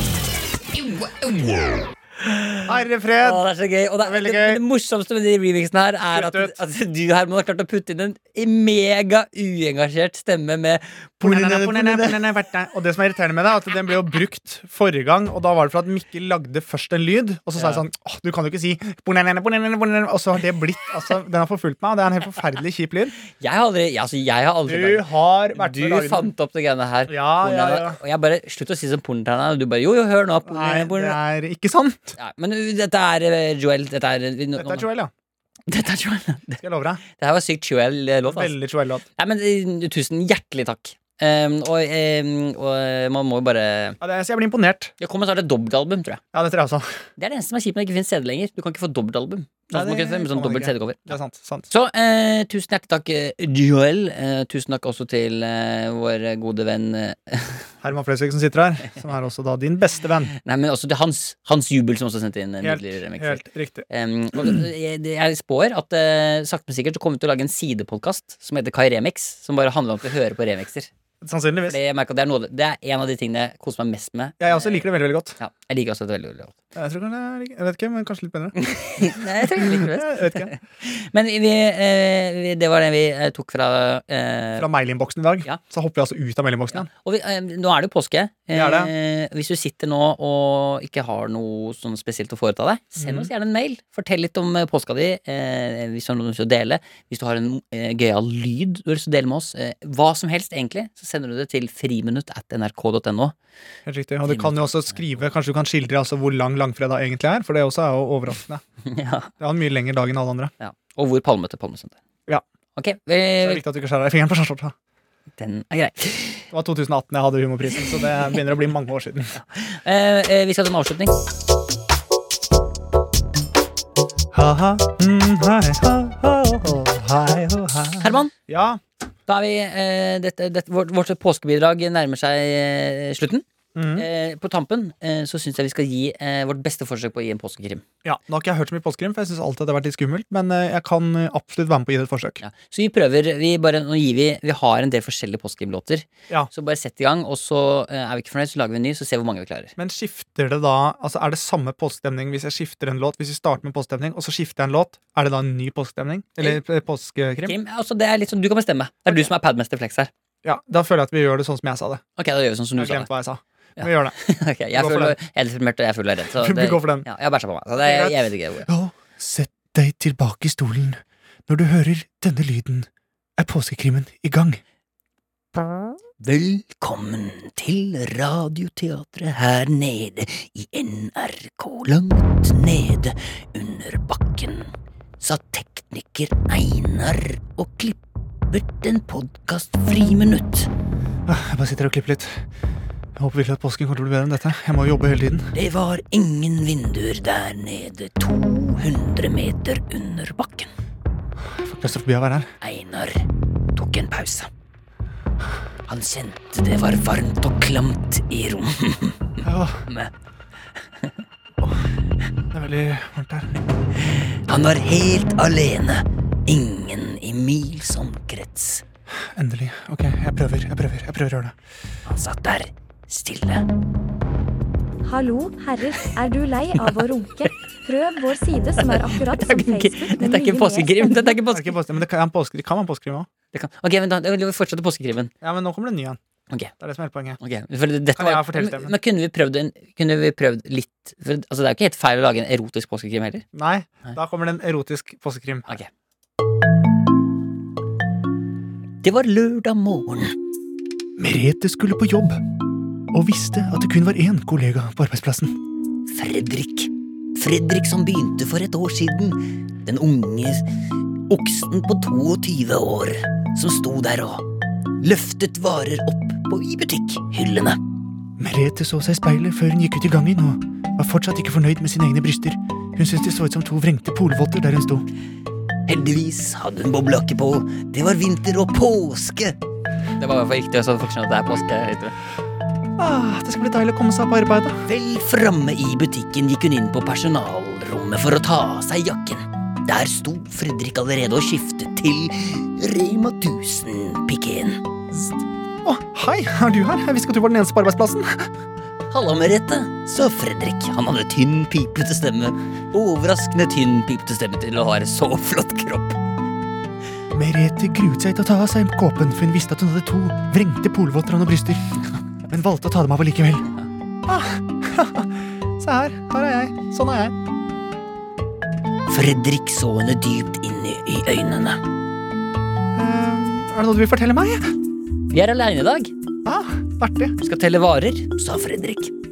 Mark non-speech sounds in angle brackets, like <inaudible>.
Herre fred. Å, det er så gøy. Og det, Veldig det, gøy. det morsomste med de remixene her er at, Kutt ut. at du Herman har klart å putte inn en mega uengasjert stemme med Punanana, punanana, punanana, verta. Og det som er irriterende med det, er at den ble jo brukt forrige gang, og da var det for at Mikkel lagde først en lyd, og så sa jeg sånn Åh, du kan jo ikke si punanana, punanana, punanana. Og så har det blitt Altså, den har forfulgt meg, og det er en helt forferdelig kjip lyd. Jeg har aldri ja, altså, jeg har aldri Du har vært Du med å lage den. fant opp det greiene her. Ja, ja, ja. Og jeg bare Slutt å si som pornoterna. Og du bare Jo, jo, hør nå. Nei, pornoterna, det pornoterna. er ikke sant. Ja, men uh, dette er eh, Joel. Dette er vi- nå- Dette er nå- Joel, ja. Dette er Joel. <laughs> Det Skal jeg love deg. det her var sykt Joel-låt. Altså. Veldig Joel-låt. Nei, men eh, tusen hjertelig takk. Ehm, og, ehm, og eh, man må jo bare Ja, det, så jeg blir imponert. Det kommer snart et dobbeltalbum, tror jeg. Ja, det tror jeg også. Det er det eneste som er kjipt når det ikke finnes CD lenger. Du kan ikke få dobbeltalbum. Nei, Sånn som man det kunne før, kan med sånn man dobbelt ikke. CD-cover. Det er sant. sant. Så eh, tusen hjertelig takk, eh, Joel. Eh, tusen takk også til eh, vår gode venn eh, Herman Flesvig som sitter her, som er også da din beste venn. Nei, men også til Hans, Hans Jubel, som også sendte inn eh, Helt, nydelige remixer. helt riktig. Em, og jeg, jeg spår at eh, sakte, men sikkert så kommer vi til å lage en sidepodkast som heter Kai Remix. Som bare handler om at vi hører på remixer. Sannsynligvis. Det, jeg merker at det, er noe, av det- det er en av de tingene jeg koser meg mest med. Jeg også liker det veldig veldig godt. Ja, jeg liker også det veldig veldig godt. Jeg tror kanskje, jeg liker- jeg vet ikke, men kanskje litt bedre. Nei, jeg tror jeg liker det best. Jeg vet ikke. Men vi, eh, vi, det var det vi eh, tok fra eh, Fra mailinnboksen i dag. Ja. Så hopper vi altså ut av mailinnboksen. Ja. igjen. Og vi, eh, nå er det jo påske. Det er det. Eh, hvis du sitter nå og ikke har noe sånn spesielt å foreta deg, send Mhm. oss gjerne en mail. Fortell litt om eh, påska di. Eh, hvis du har noe du har lyst til å dele. Hvis du har en eh, gøyal lyd du har lyst til å dele med oss. Eh, hva som helst, egentlig. Så sender du det til friminutt at <laughs> nrk.no. Helt riktig. Og du kan jo også skrive, kanskje du kan skildre altså hvor lang langfredag egentlig er, for det også er jo overraskende. ja. Det er en mye lengre dag enn alle andre. ja. Og hvor palmete palmesøndag. Ja. Ok, Så det er vel, viktig at du ikke skjærer deg i fingeren på skjorta. den er grei. Det var 2018 jeg hadde humorprisen, så det begynner å bli mange år siden. Eh, eh, vi skal til en avslutning. ha-ha, mm, hei, ha, ha, ho, hei, ho, ha. Herman, Ja, da er vi, eh, dette, dette, vårt, vårt påskebidrag nærmer seg eh, slutten. mm. Eh, på tampen eh, så syns jeg vi skal gi eh, vårt beste forsøk på å gi en påskekrim. ja. Nå har ikke jeg hørt så mye påskekrim, for jeg syns alltid det har vært litt skummelt. Men eh, jeg kan eh, absolutt være med på å gi det et forsøk. Ja. Så vi prøver. Vi, bare, nå gir vi, vi har en del forskjellige påskekrimlåter. Ja. Så bare sett i gang, og så eh, er vi ikke fornøyd, så lager vi en ny, så ser vi hvor mange vi klarer. Men skifter det da Altså er det samme påskestemning hvis jeg skifter en låt? Hvis jeg starter med påskestemning, og så skifter jeg en låt, er det da en ny påskestemning? Eller eh, påskekrim? Krim, altså, det er litt sånn, du kan bestemme. Det er du som er padmester Flex her. Ja, da føler jeg at vi gjør det sånn som jeg sa det. Ok, da gjør vi sånn som du Jeg sa. det. glemte hva jeg sa. Ja. Vi gjør det. <laughs> Ok, jeg, Gå for føler, den. jeg er litt deprimert, og jeg føler jeg er <laughs> redd. Så Vi går for den. Ja, jeg har bæsja på meg. Så det, Greit. jeg vet ikke hvor. Ja, sett deg tilbake i stolen. Når du hører denne lyden, er påskekrimmen i gang. Velkommen til Radioteatret her nede i NRK langt nede under bakken. Sa tekniker Einar og klippet en podkast friminutt. Jeg bare sitter og klipper litt. Jeg håper virkelig at påsken kommer til å bli bedre enn dette. Jeg må jobbe hele tiden. Det var ingen vinduer der nede 200 meter under bakken. Jeg får klaustrofobi av å være her. Einar tok en pause. Han kjente det var varmt og klamt i rommet. Ja. Det er veldig varmt her. Han var helt alene. Ingen i sånn mils omkrets. Endelig. Ok, jeg prøver, jeg prøver. Jeg prøver å gjøre det. Han satt der, stille. Hallo, herrer. Er du lei av å runke? Prøv vår side, som er akkurat som Facebook. men mye mer spennende. Dette er ikke Det, er ikke påske, men det kan, det påske, det kan være en påskekrim òg. Det kan- <laughs> Ok, vent da, da vil vi fortsette påskekrimen. Ja, men nå kommer det en ny en. Ok. Det er det som er hele poenget. ok. For det- dette Kan jeg var- fortelle stemmen? Men kunne vi prøvd, en, kunne vi prøvd litt for, altså Det er jo ikke helt feil å lage en erotisk påskekrim heller. Nei, Nei. da kommer det en erotisk påskekrim. Ok. Det var lørdag morgen. Merete skulle på jobb, og visste at det kun var én kollega på arbeidsplassen. Fredrik. Fredrik som begynte for et år siden. Den unge oksen på 22 år som sto der og løftet varer opp på, i butikkhyllene. Merete så seg i speilet før hun gikk ut i gangen, og var fortsatt ikke fornøyd med sine egne bryster. Hun syntes de så ut som to vrengte polvotter der hun sto. Heldigvis hadde hun boblejakke på. Det var vinter og påske. Det var i hvert fall riktig så folk skjønner at det er påske. heter det. Ah, det skal bli deilig å komme seg på arbeid, da. Vel framme i butikken gikk hun inn på personalrommet for å ta av seg jakken. Der sto Fredrik allerede og skiftet til Rema 1000-pikeen. Å, hei, er du her? Jeg visste ikke at du var den eneste på arbeidsplassen. Halla, Merete, sa Fredrik. Han hadde tynn, pipete stemme. Overraskende tynn, pipete stemme til å ha en så flott kropp. Merete gruet seg til å ta av seg kåpen, for hun visste at hun hadde to vrengte polvotter av noen bryster, men valgte å ta dem av allikevel. Ah, se her, her er jeg. Sånn er jeg. Fredrik så henne dypt inn i, i øynene. Eh, er det noe du vil fortelle meg? Vi er aleine i dag. Ah, artig. Vi skal telle varer, sa Fredrik.